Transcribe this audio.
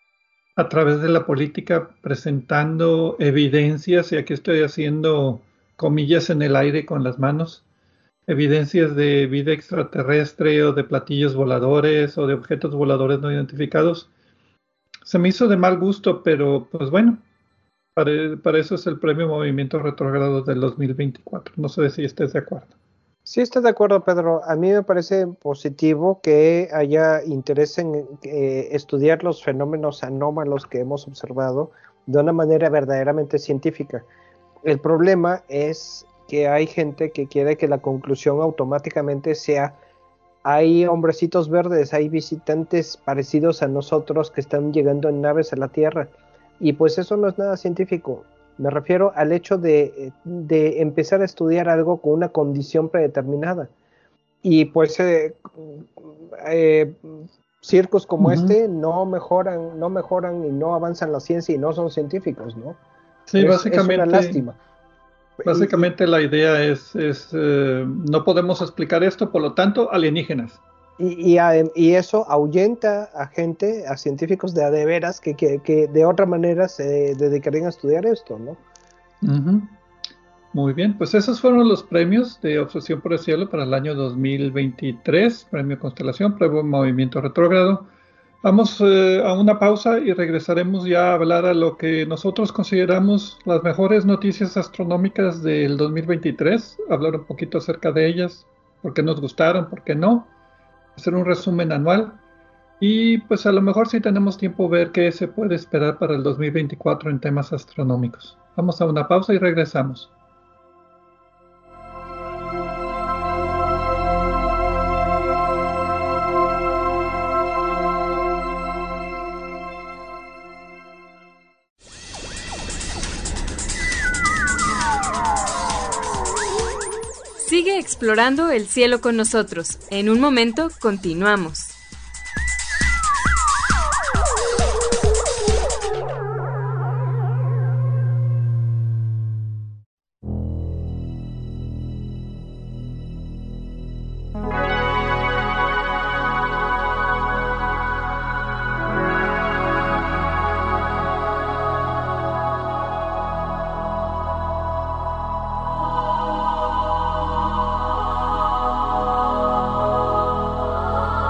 a través de la política presentando evidencias, y aquí estoy haciendo comillas en el aire con las manos, evidencias de vida extraterrestre o de platillos voladores o de objetos voladores no identificados. Se me hizo de mal gusto, pero pues bueno, para, eso es el premio Movimiento Retrogrado del 2024. No sé si estés de acuerdo. Sí, estoy de acuerdo, Pedro. A mí me parece positivo que haya interés en eh, estudiar los fenómenos anómalos que hemos observado de una manera verdaderamente científica. El problema es que hay gente que quiere que la conclusión automáticamente sea hay hombrecitos verdes, hay visitantes parecidos a nosotros que están llegando en naves a la Tierra. Y pues eso no es nada científico. Me refiero al hecho de, empezar a estudiar algo con una condición predeterminada. Y pues eh, eh, circos como este no mejoran, no mejoran y no avanzan la ciencia y no son científicos, ¿no? Sí, básicamente. Es una lástima. Básicamente la idea es, es eh, no podemos explicar esto, por lo tanto, alienígenas. Y, y, eso ahuyenta a gente, a científicos de adeveras que, que, de otra manera se dedicarían a estudiar esto, ¿no? Muy bien, pues esos fueron los premios de Obsesión por el Cielo para el año 2023, Premio Constelación, Premio Movimiento Retrógrado. Vamos eh, a una pausa y regresaremos ya a hablar a lo que nosotros consideramos las mejores noticias astronómicas del 2023, hablar un poquito acerca de ellas, por qué nos gustaron, por qué no hacer un resumen anual y pues a lo mejor si tenemos tiempo ver qué se puede esperar para el 2024 en temas astronómicos. Vamos a una pausa y regresamos. Sigue explorando el cielo con nosotros. En un momento continuamos.